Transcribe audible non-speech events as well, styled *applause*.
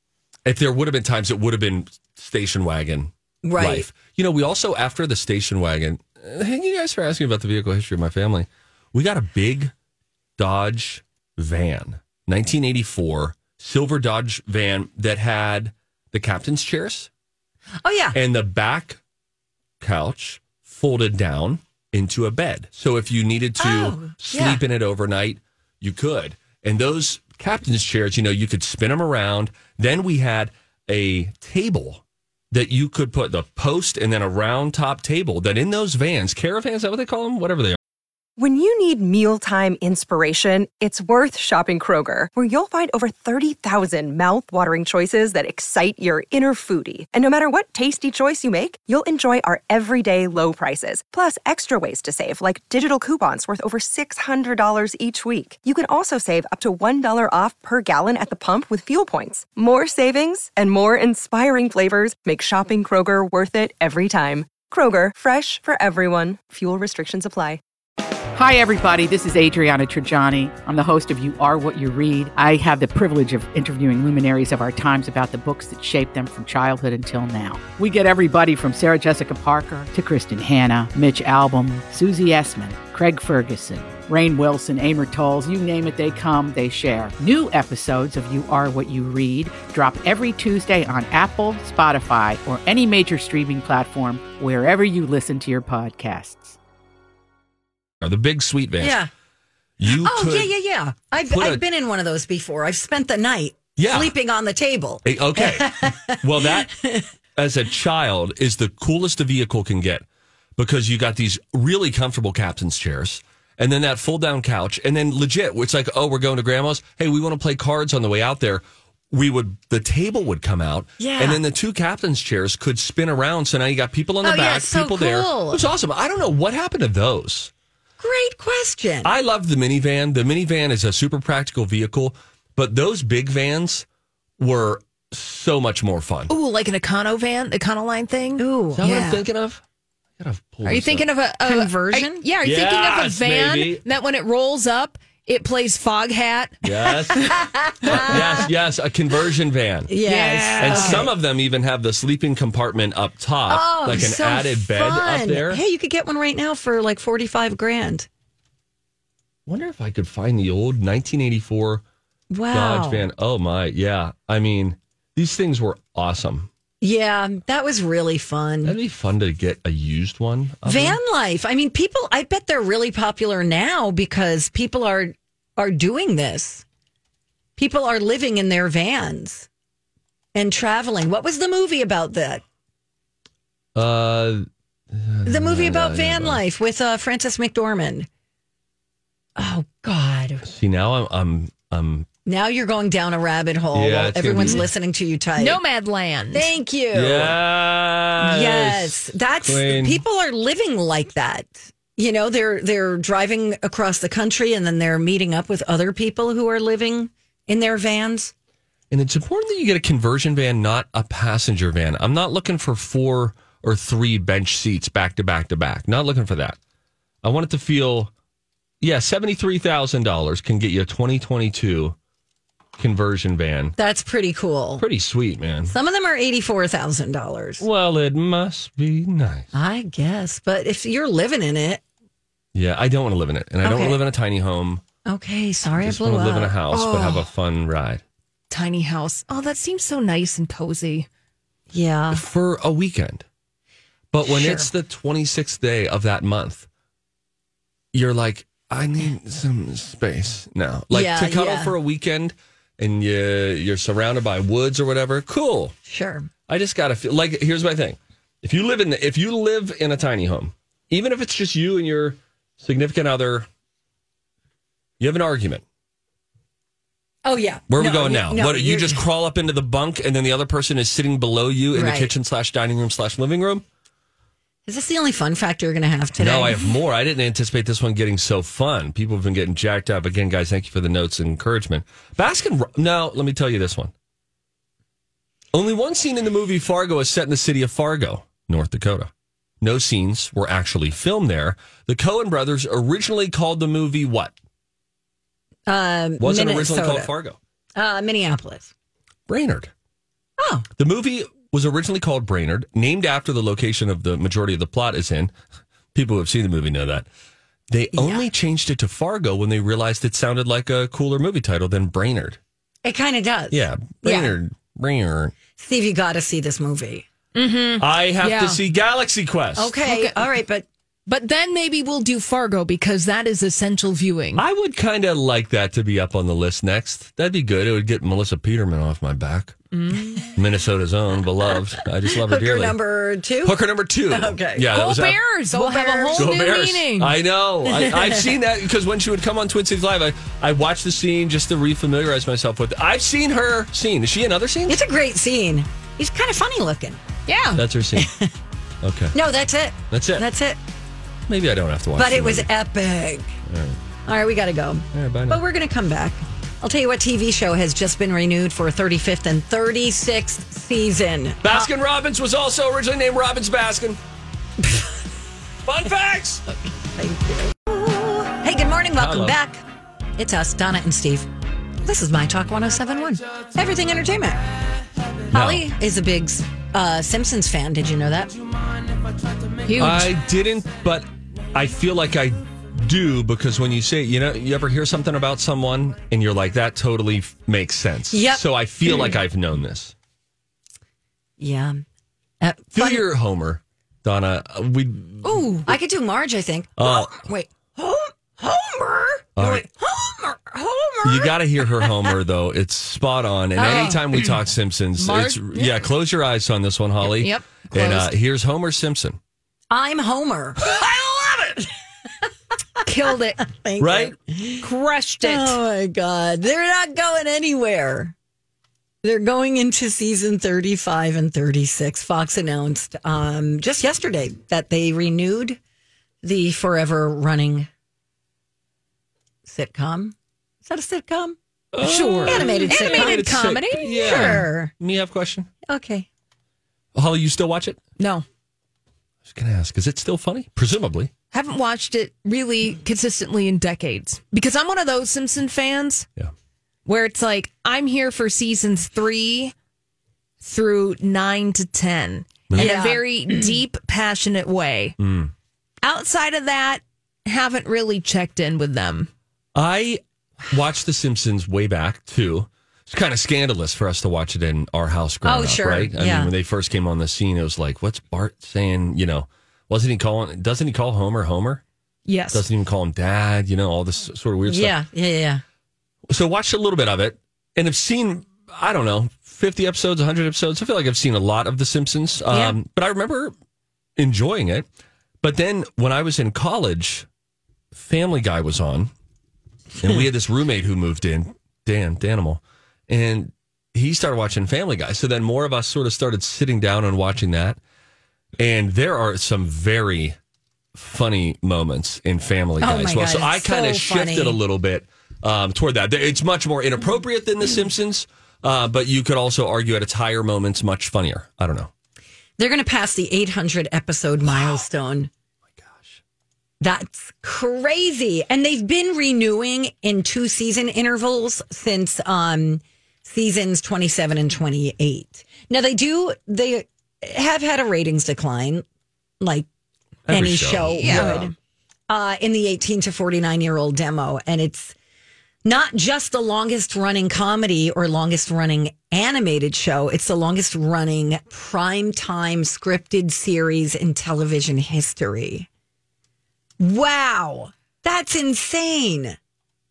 if there would have been times, it would have been station wagon Right. life. You know, we also after the station wagon. uh, Thank you guys for asking about the vehicle history of my family. We got a big Dodge van, 1984 silver Dodge van that had the captain's chairs Oh yeah. and the back couch folded down into a bed. So if you needed to Oh, sleep yeah. in it overnight, you could. And those captain's chairs, you know, you could spin them around. Then we had a table that you could put the post and then a round top table that in those vans, caravans, is that what they call them? Whatever they are. When you need mealtime inspiration, it's worth shopping Kroger, where you'll find over 30,000 mouthwatering choices that excite your inner foodie. And no matter what tasty choice you make, you'll enjoy our everyday low prices, plus extra ways to save, like digital coupons worth over $600 each week. You can also save up to $1 off per gallon at the pump with fuel points. More savings and more inspiring flavors make shopping Kroger worth it every time. Kroger, fresh for everyone. Fuel restrictions apply. Hi, everybody. This is Adriana Trajani. I'm the host of You Are What You Read. I have the privilege of interviewing luminaries of our times about the books that shaped them from childhood until now. We get everybody from Sarah Jessica Parker to Kristen Hanna, Mitch Albom, Susie Essman, Craig Ferguson, Rain Wilson, Amor Tolls, you name it, they come, they share. New episodes of You Are What You Read drop every Tuesday on Apple, Spotify, or any major streaming platform wherever you listen to your podcasts. The big sweet vans. yeah. You Oh could, yeah, yeah, yeah. I've put I've a- been in one of those before. I've spent the night Yeah. sleeping on the table. Eh, Okay. *laughs* well, that as a child is the coolest a vehicle can get because you got these really comfortable captain's chairs and then that fold down couch and then legit it's like oh we're going to grandma's hey we want to play cards on the way out there we would the table would come out Yeah. and then the two captain's chairs could spin around so now you got people on the Oh, yeah, back so people there cool. it was awesome i don't know what happened to those Great question. I love the minivan. The minivan is a super practical vehicle, but those big vans were so much more fun. Ooh, like an Econo van, Econoline thing. Ooh, Is that what yeah. I'm thinking of? I gotta pull Are you this thinking up. of a, a Conversion? are- yeah, are you thinking of a Yes, van maybe. that when it rolls up, it plays Fog Hat? *laughs* Yes. yes, yes, a conversion van. Yes. And some of them even have the sleeping compartment up top, Oh, like an so added bed up fun. there. Hey, you could get one right now for like forty five grand. Wonder if I could find the old 1984 Wow. Dodge van. Oh my, yeah. I mean, these things were awesome. Yeah, that was really fun. That'd be fun to get a used one. of them. Van life. I mean, people. I bet they're really popular now because people are are doing this. People are living in their vans and traveling. What was the movie about that? Uh, The movie about yeah, van yeah. life with uh, Frances McDormand. Oh God! See now I'm I'm I'm Now you're going down a rabbit hole. Yeah, while it's gonna everyone's be- listening to you, Ty. Nomad Land. Thank you. yes Yes, that's Queen. people are living like that. You know, they're they're driving across the country and then they're meeting up with other people who are living in their vans. And it's important that you get a conversion van, not a passenger van. I'm not looking for four or three bench seats back to back to back. Not looking for that. I want it to feel, yeah, seventy three thousand dollars can get you a 2022 conversion van. That's pretty cool. Pretty sweet, man. Some of them are eighty four thousand dollars. Uh-huh. Well, it must be nice. I guess, but if you're living in it, Yeah, I don't want to live in it, and I don't want Okay. to live in a tiny home. okay. Sorry, I just I blew want to up. Oh. live in a house, but have a fun ride Tiny house. Oh, that seems so nice and cozy. Yeah, for a weekend. But when it's the 26th day of that month, you're like, I need some space now. Like Yeah, to cuddle yeah. for a weekend and you, you're surrounded by woods or whatever. Cool. sure. I just got to feel like, here's my thing. If you live in, the, if you live in a tiny home, even if it's just you and your significant other, you have an argument. Oh yeah. Where are we No, going you- now? no, what you you're- just crawl up into the bunk and then the other person is sitting below you in Right. the kitchen slash dining room slash living room? Is this the only fun factor you're going to have today? No, I have more. I didn't anticipate this one getting so fun. People have been getting jacked up. Again, guys, thank you for the notes and encouragement. Baskin, Ro- no, let me tell you this one. Only one scene in the movie Fargo is set in the city of Fargo, North Dakota. No scenes were actually filmed there. The Coen brothers originally called the movie what? Um, Wasn't originally Minnesota. called Fargo. Uh, Minneapolis. Brainerd. Oh, The movie was originally called Brainerd, named after the location of the majority of the plot is in. People who have seen the movie know that. They only changed it to Fargo when they realized it sounded like a cooler movie title than Brainerd. it kind of does. Yeah, Brainerd, Brainerd. Steve, you got to see this movie. I have Yeah. to see Galaxy Quest. Mm-hmm. Okay. All right. But But then maybe we'll do Fargo because that is essential viewing. I would kind of like that to be up on the list next. That'd be good. It would get Melissa Peterman off my back. Minnesota's own, beloved. I just love her Mm. hooker dearly. number two. Hooker number two. *laughs* Okay. Yeah, that Go was a- Bears! We'll have a whole Go new Bears. meaning. I know. I, *laughs* I've seen that because when she would come on Twin Cities Live, I, I watched the scene just to refamiliarize myself with it. I've seen her scene. Is she in other scenes? It's a great scene. He's kind of funny looking. yeah. That's her *laughs* scene. Okay. No, that's it. That's it. That's it. Maybe I don't have to watch But the it was movie. epic. All right, we got to go. All right, bye now. But we're going to come back. I'll tell you what TV show has just been renewed for a 35th and 36th season. Baskin Robbins was also originally named Robbins *laughs* Baskin. Fun facts. Uh, Hey, good morning. Welcome Hello. back. It's us, Donna and Steve. This is My Talk 1071, Everything Entertainment. Holly is a big uh, Simpsons fan. Did you know that? Huge. I didn't, but I feel like I do because when you say, you know, you ever hear something about someone and you're like, that totally f- makes sense. Yep. So I feel *clears throat* like I've known this. Yeah. Uh, Feel fun- your Homer, Donna. Uh, We Ooh, I could do Marge, I think. Oh. wait. Hom- Homer? No, All wait. right. Homer. Homer. you got to hear her Homer though. It's spot on. And Oh. anytime we *clears throat* talk Simpsons, it's Marge- yeah. Close your eyes on this one, Holly. Yep, And uh, closed. here's Homer Simpson. I'm Homer. I love it. killed it, Thank Right? you. crushed it. Oh my God. They're not going anywhere. They're going into season 35 and 36. Fox announced um, just yesterday that they renewed the forever running sitcom. Is that a sitcom? sure. Animated sitcom. Animated It's sick. comedy? Yeah. Sure. Me have a question. Okay. Holly, you still watch it? I No. was gonna ask. Is it still funny? Presumably. Haven't watched it really consistently in decades because I'm one of those Simpson fans Yeah. where it's like I'm here for seasons three through nine to ten in Yeah. Mm. *clears throat* a very deep, passionate way. Outside of that, haven't really checked in with them. I watched The Simpsons way back too. It's kind of scandalous for us to watch it in our house growing Oh, up, sure. right? I Yeah. mean, when they first came on the scene, it was like, "What's Bart saying?" You know, wasn't he calling? Doesn't he call Homer Homer? Yes. Doesn't even call him Dad. You know, all this sort of weird stuff. Yeah. Yeah. Yeah. So watched a little bit of it, and I've seen I don't know fifty episodes, hundred episodes. I feel like I've seen a lot of The Simpsons, um, but I remember enjoying it. But then when I was in college, Family Guy was on, and we had this roommate who moved in, Dan Danimal, and he started watching Family Guy. So then more of us sort of started sitting down and watching that, and there are some very funny moments in Family Oh Guy my as well. God, so I it's kind of so shifted funny. a little bit um, toward that. It's much more inappropriate than The Simpsons, uh, but you could also argue at its higher moments much funnier. I don't know. They're going to pass the 800 episode milestone. Oh my gosh. That's crazy. And they've been renewing in two season intervals since um seasons 27 and 28. Now they do they have had a ratings decline like Every any show. show, Yeah. would uh, in the 18 to 49 year old demo. And it's not just the longest running comedy or longest running animated show, it's the longest running primetime scripted series in television history. Wow. That's insane.